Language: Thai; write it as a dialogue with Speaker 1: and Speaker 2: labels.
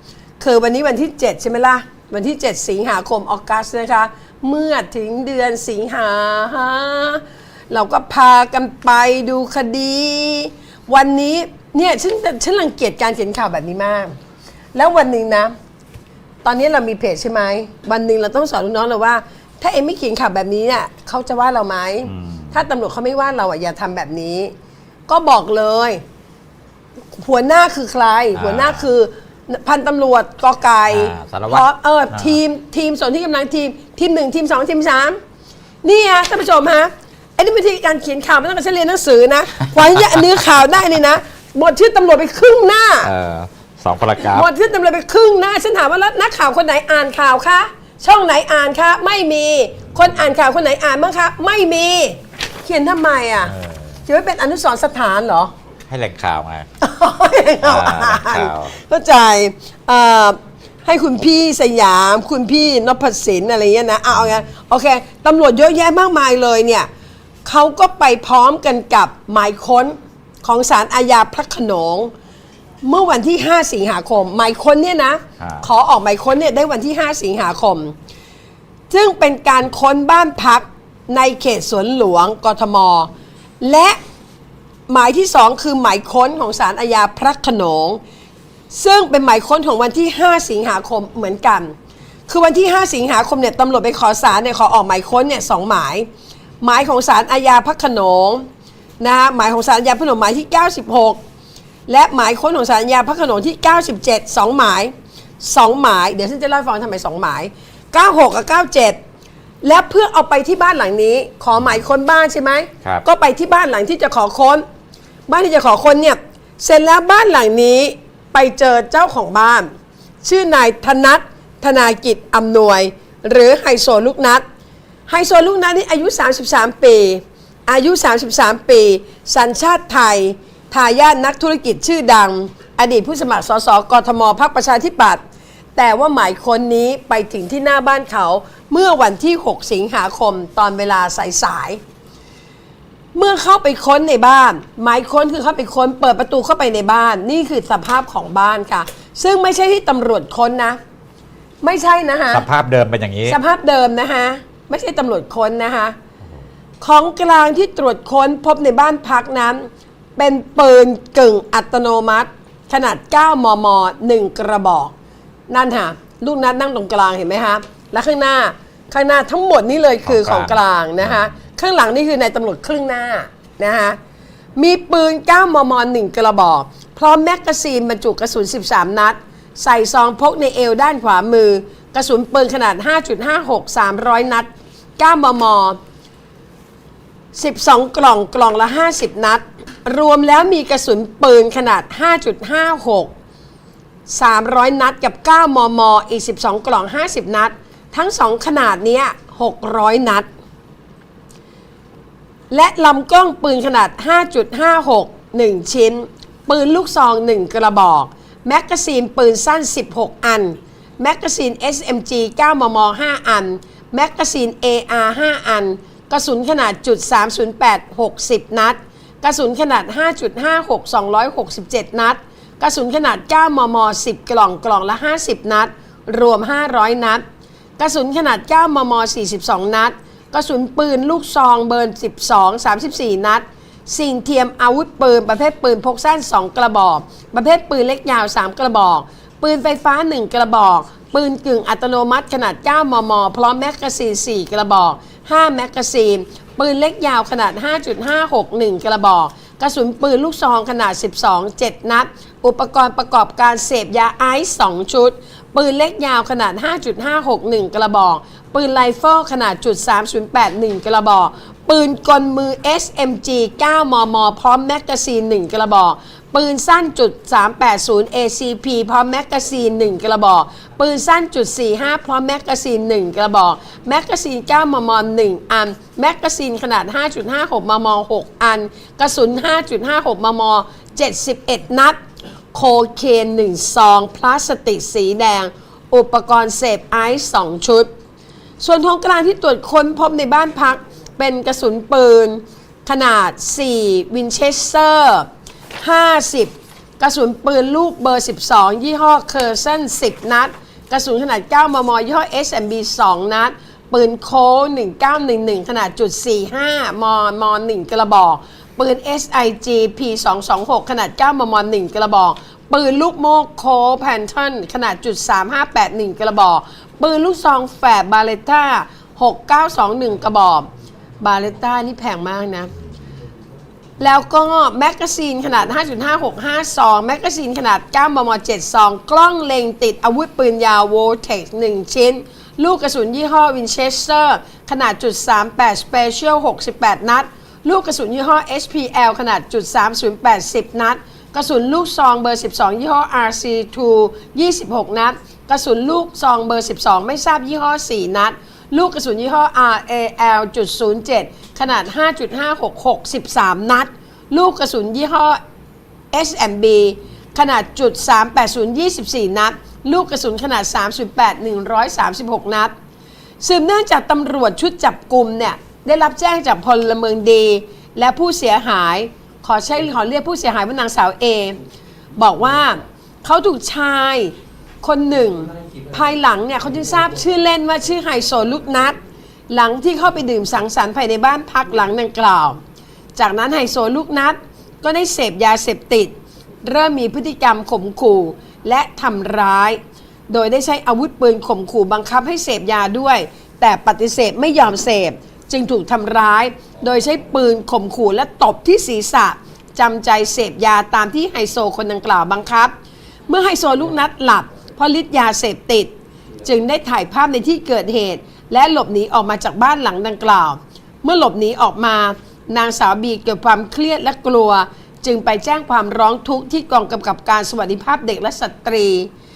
Speaker 1: คือวันนี้วันที่ 7 ใช่ไหมล่ะ วันที่ 7 สิงหาคมออกัสนะคะ เมื่อถึงเดือนสิงหา เราก็พากันไปดูคดี วันนี้เนี่ยฉันฉันรังเกียจการเขียนข่าวแบบนี้มาก แล้ววันหนึ่งนะ ตอนนี้เรามีเพจใช่ไหม วันหนึ่งเราต้องสอนลูกน้องเราว่า ถ้าเอ็มไม่เขียนข่าวแบบนี้เนี่ยเขาจะว่าเราไหม ถ้าตำรวจเขาไม่ว่าเราอะอย่าทำแบบนี้ ก็บอกเลย หัวหน้าคือใคร หัวหน้าคือพันตำรวจกอไก่
Speaker 2: อ่าสารวัตร
Speaker 1: พร้อมเออ
Speaker 2: อ่า
Speaker 1: ทีมทีมส่วนที่กำลังทีม ทีมหนึ่งทีมสองทีมสามนี่ฮะท่านผู้ชมฮะไอ้นี่วิธีการเขียนข่าวไม่ต้องการฉันเรียนหนังสือนะกว่าจะเนื้อข่าวได้นี่นะบทชื่อตำรวจไปครึ่งหน้า
Speaker 2: เออสองพารากราฟ
Speaker 1: หมดขึ้นตำรวจไปครึ่งหน้าฉันถามว่าแล้วนักข่าวคนไหนอ่านข่าวคะช่องไหนอ่านคะไม่มีคนอ่านข่าวคนไหนอ่านบ้างคะไม่มี เขียนทำไมอะ
Speaker 2: เออ
Speaker 1: จะไว้เป็นอนุสรณ์สถานเหรอ
Speaker 2: ให้แหล่งข่าวไง
Speaker 1: เอา
Speaker 2: อ่า
Speaker 1: อ่าน
Speaker 2: ข่าว
Speaker 1: เข้าใจเอ่อให้คุณพี่สยาม คุณพี่นพสินอะไรเงี้ยนะเอาเอางั้นโอเคตำรวจเยอะแยะมากมายเลยเนี่ยเขาก็ไปพร้อมกันกับหมายค้นของศาลอาญาพระโขนง เมื่อวันที่ 5 สิงหาคม หมายค้นเนี่ยนะ
Speaker 2: อ่า
Speaker 1: ขอออกหมายค้นเนี่ยได้วันที่ 5 สิงหาคม ซึ่งเป็นการค้นบ้านพักในเขตสวนหลวงกทม และ หมายที่สองคือหมายค้นของศาลอาญาพระโขนง ซึ่งเป็นหมายค้นของวันที่ 5 สิงหาคมเหมือนกัน คือวันที่ 5 สิงหาคมเนี่ยตำรวจไปขอศาลเนี่ยขอออกหมายค้นเนี่ยสองหมาย หมายของศาลอาญาพระโขนงนะฮะหมายของศาลอาญาพระโขนงหมายที่ 96 และหมายค้นของศาลอาญาพระโขนงที่ 97สองหมายสองหมาย เดี๋ยวฉันจะเล่าให้ฟังทำไมสองหมาย 96 กับ 97และเพื่อเอาไปที่บ้านหลังนี้ ขอหมายค้นบ้านใช่ไหม
Speaker 2: ครับ
Speaker 1: ก็ไปที่บ้านหลังที่จะขอค้น บ้านที่จะขอคนเนี่ยเสร็จแล้วบ้านหลังนี้ไปเจอเจ้าของบ้าน ชื่อนายธนัทธนากิจอำนวย หรือไฮโซลูกนัดไฮโซลูกนัดนี่อายุ 33 ปี อายุ 33 ปี สัญชาติไทย ทายาทนักธุรกิจชื่อดัง อดีตผู้สมัครสสกทมพรรคประชาธิปัตย์แต่ว่าหมายค้นนี้ไปถึงที่หน้าบ้านเขาเมื่อวันที่ 6 สิงหาคมตอนเวลาสายๆ เมื่อเข้าไปค้นในบ้าน หมายค้นคือเข้าไปค้น เปิดประตูเข้าไปในบ้าน นี่คือสภาพของบ้านค่ะ ซึ่งไม่ใช่ที่ตำรวจค้นนะ ไม่ใช่นะคะ
Speaker 2: สภาพเดิมเป็นอย่างนี้
Speaker 1: สภาพเดิมนะคะไม่ใช่ตำรวจค้นนะคะ ของกลางที่ตรวจค้นพบในบ้านพักนั้น เป็นปืนกึ่งอัตโนมัติ ขนาด 9 มม 1 กระบอก นั่นค่ะลูกนัดนั่งตรงกลางเห็นไหมคะและข้างหน้าข้างหน้าทั้งหมดนี่เลยคือข
Speaker 2: ข
Speaker 1: อ
Speaker 2: องง
Speaker 1: ก
Speaker 2: ก
Speaker 1: ลา
Speaker 2: ลางง
Speaker 1: นะคะ ข้างหลังนี่คือในายตำรวจครึ่งหน้านะคะมีปืน 9 มม 1 กระบอก พร้อมแมกกาซีนบรรจุกระสุน 13 นัด ใส่ซองพกในเอวด้านขวามือ กระสุนปืนขนาด 5.56 300 นัด 9 มม 12 กล่องกล่องละ 50 นัด รวมแล้วมีกระสุนปืนขนาด 5.56 300 นัดกับ 9 มม อีก 12 กล่อง 50 นัด ทั้ง 2 ขนาดเนี้ย600 นัด และลำกล้องปืนขนาด 5.56 1 ชิ้น ปืนลูกซอง 1 กระบอก แมกกาซีนปืนสั้น 16 อัน แมกกาซีน SMG 9 มม 5 อัน แมกกาซีน AR 5 อัน กระสุนขนาดจุด308 60 นัด กระสุนขนาด 5.56 267 นัด กระสุนขนาด 9 มม 10 กล่องกล่องละ 50 นัด รวม 500 นัด กระสุนขนาด 9 มม 42 นัด กระสุนปืนลูกซองเบอร์ 12 34 นัด สิ่งเทียมอาวุธปืน ประเภทปืนพกสั้น 2 กระบอก ประเภทปืนเล็กยาว 3 กระบอก ปืนไฟฟ้า 1 กระบอก ปืนกึ่งอัตโนมัติขนาด 9 มม พร้อมแมกกาซีน 4 กระบอก 5 แมกกาซีน ปืนเล็กยาวขนาด 5.56 1 กระบอก กระสุนปืนลูกซองขนาด 12 7 นัด อุปกรณ์ประกอบการเสพยาไอซ์ 2 ชุด ปืนเล็กยาวขนาด 5.56 1 กระบอก ปืนไรเฟิลขนาดจุด308 1 กระบอก ปืนกลมือ SMG 9 มม พร้อมแมกกาซีน 1 กระบอก ปืนสั้นจุด380 ACP พร้อมแมกกาซีน 1 กระบอก ปืนสั้นจุด45 พร้อมแมกกาซีน 1 กระบอก แมกกาซีน 9 มม 1 อัน แมกกาซีนขนาด 5.56 มม 6 อัน กระสุน 5.56 มม 71 นัด โคเคน1ซอง พลาสติกสีแดง อุปกรณ์เสพไอซ์2ชุด ส่วนของกลางที่ตรวจค้นพบในบ้านพัก เป็นกระสุนปืน ขนาด 4 วินเชสเตอร์ 50 กระสุนปืนลูกเบอร์ 12 ยี่ห้อเคอร์เซน10 นัด กระสุนขนาด 9 มม ยี่ห้อ SMB 2 นัด ปืนโค้ด1911 ขนาดจุด45 มม 1 กระบอก ปืน SIG P226 ขนาด 9 มม 1 กระบอก ปืนลูกโม่โคแพนทอนขนาดจุด3581 กระบอก ปืนลูกซองแฝดบาเลต้า 6921 กระบอก บาเลต้านี่แพงมากนะ แล้วก็แมกกาซีนขนาด 5.56ซองแมกกาซีนขนาด 9 มม 7 ซอง กล้องเล็งติดอาวุธปืนยาวโวเท็ก1ชิ้นลูกกระสุนยี่ห้อวินเชสเตอร์ ขนาดจุด38 Special 68 นัด ลูกกระสุนยี่ห้อ HPL ขนาดจุด308 10 นัด กระสุนลูกซองเบอร์ 12 ยี่ห้อ RC2 26 นัด กระสุนลูกซองเบอร์ 12 ไม่ทราบยี่ห้อ 4 นัด ลูกกระสุนยี่ห้อ RAL จุด07 ขนาด 5.56 63นัด ลูกกระสุนยี่ห้อ SMB ขนาดจุด380 24 นัด ลูกกระสุนขนาด 308 136 นัด สืบเนื่องจากตำรวจชุดจับกลุ่มเนี่ย ได้รับแจ้งจากพลเมืองดี และผู้เสียหายขอใช้ขอเรียกผู้เสียหายว่านางสาวเอบอกว่าเขาถูกชายคนหนึ่ง ภายหลังเนี่ยเขาจึงทราบชื่อเล่นว่าชื่อไฮโซลูกนัด หลังที่เข้าไปดื่มสังสรรค์ภายในบ้านพักหลังดังกล่าว จากนั้นไฮโซลูกนัดก็ได้เสพยาเสพติด เริ่มมีพฤติกรรมข่มขู่และทำร้าย โดยได้ใช้อาวุธปืนข่มขู่บังคับให้เสพยาด้วย แต่ปฏิเสธไม่ยอมเสพ จึงถูกทำร้าย โดยใช้ปืนข่มขู่และตบที่ศีรษะจำใจเสพยาตามที่ไฮโซคนดังกล่าวบังคับ เมื่อไฮโซลูกนัดหลับเพราะฤทธิ์ยาเสพติด จึงได้ถ่ายภาพในที่เกิดเหตุ และหลบหนีออกมาจากบ้านหลังดังกล่าว เมื่อหลบหนีออกมานางสาวบีเกิดความเครียดและกลัว จึงไปแจ้งความร้องทุกข์ที่กองกำกับการสวัสดิภาพเด็กและสตรี